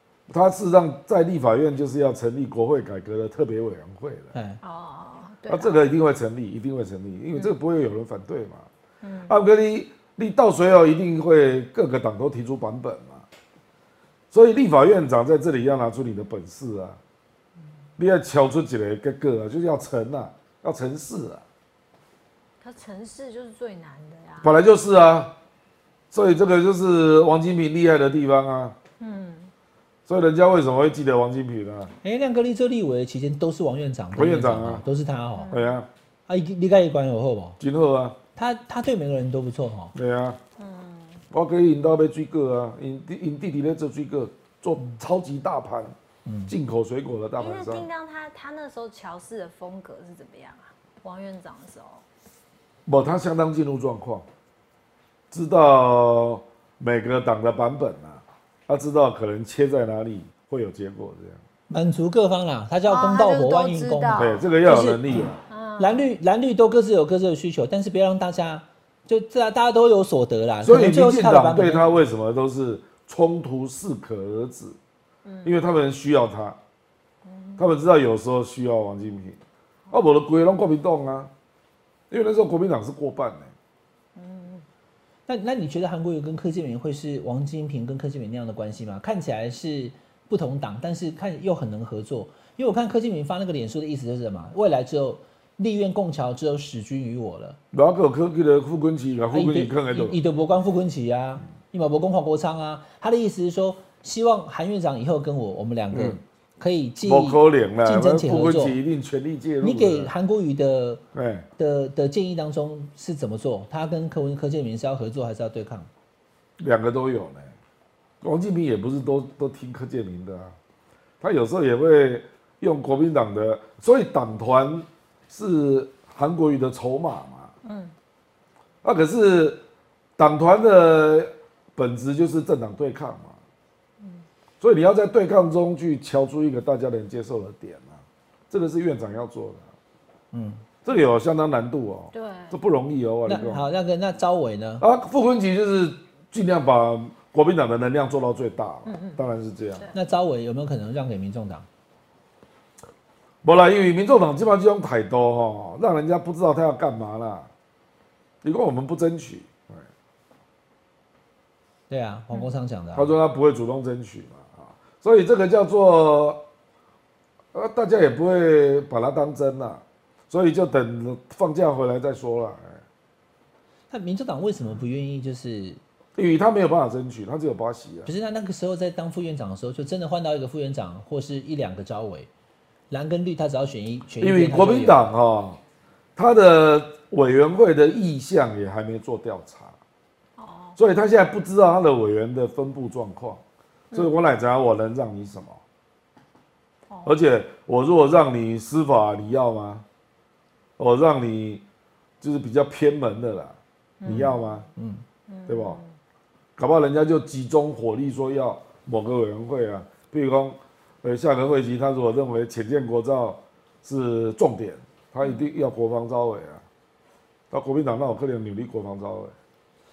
他事实上在立法院就是要成立国会改革的特别委员会了。哎，哦，对那、啦，这个一定会成立，一定会成立，因为这个不会有人反对嘛。嗯，阿哥你你到随后一定会各个党都提出版本嘛，所以立法院长在这里要拿出你的本事啊，你要敲出几个个个啊，就是要成啊，要成事啊，可城市就是最难的呀。本来就是啊，所以这个就是王金平厉害的地方啊。嗯，所以人家为什么会记得王金平啊？哎，亮哥，你做立委的期间都是王院长，王院长啊王都是他嗯哦。对啊，啊，你你该也管有后不？今后啊。他他对每个人都不错哦。对啊，嗯我可以引到被追过啊，引引弟弟咧做追过，做超级大盘，进口水果的大因为盘商，叮当他他那时候乔氏的风格是怎么样啊？王院长的时候，不，他相当进入状况，知道每个党的版本啊，他知道可能切在哪里会有结果这样。满足各方啦，他叫哦公道他就婆都万运公知道嘛。对，这个要有能力啊，蓝绿蓝绿都各自有各自的需求，但是不要让大家就自然大家都有所得啦。所啊可以能最民后是进他的版党本对他为什么都是冲突适可而止？因为他们需要他，他们知道有时候需要王金平，啊，我的鬼让国民党啊，因为那时候国民党是过半呢、那那你觉得韩国瑜跟柯建铭会是王金平跟柯建铭那样的关系吗？看起来是不同党，但是看又很能合作。因为我看柯建铭发那个脸书的意思就是什么？未来只有立院共桥，只有始君与我了。然后还有科技的傅昆奇，把傅一昆对奇看嗯看懂，啊一对博光傅昆奇啊，一毛博光黄国昌啊。他的意思是说，希望韩院长以后跟我我们两个嗯可以记忆。不可能啦竞，争起合傅作昆奇一定全力介入的。你给韩国瑜的哎，的的建议当中是怎么做？他跟柯文柯建铭是要合作还是要对抗？两个都有呢。王金平也不是都都听柯建明的啊，他有时候也会用国民党的，所以党团是韩国瑜的筹码嘛。嗯。那、可是党团的本质就是政党对抗嘛。所以你要在对抗中去敲出一个大家能接受的点啊，这个是院长要做的、嗯，这个有相当难度哦、对，这不容易哦、我跟你那讲。好，那个那招伟呢？啊，傅昆萁就是尽量把国民党的能量做到最大，当然是这样。那招委有没有可能让给民众党？不啦，因为民众党基本上就用太多哈，让人家不知道他要干嘛啦。你说我们不争取，哎对嗯啊，黄国昌讲的啊、他说他不会主动争取嘛，啊，所以这个叫做，呃，大家也不会把它当真啦，所以就等放假回来再说了。哎那民进党为什么不愿意？就是因为他没有办法争取，他只有巴西啊不。是那那个时候在当副院长的时候，就真的换到一个副院长或是一两个招委，蓝跟绿他只要选一选一边。因为国民党哈、哦，他的委员会的意向也还没做调查，所以他现在不知道他的委员的分布状况，所以我奶茶我能让你什么？而且我如果让你司法，你要吗？我让你就是比较偏门的啦，你要吗？嗯，对吧？搞不好人家就集中火力说要某个委员会啊，譬如说，呃，下个会期他如果认为浅见国造是重点，他一定要国防招委啊。那国民党那我可能努力国防招委，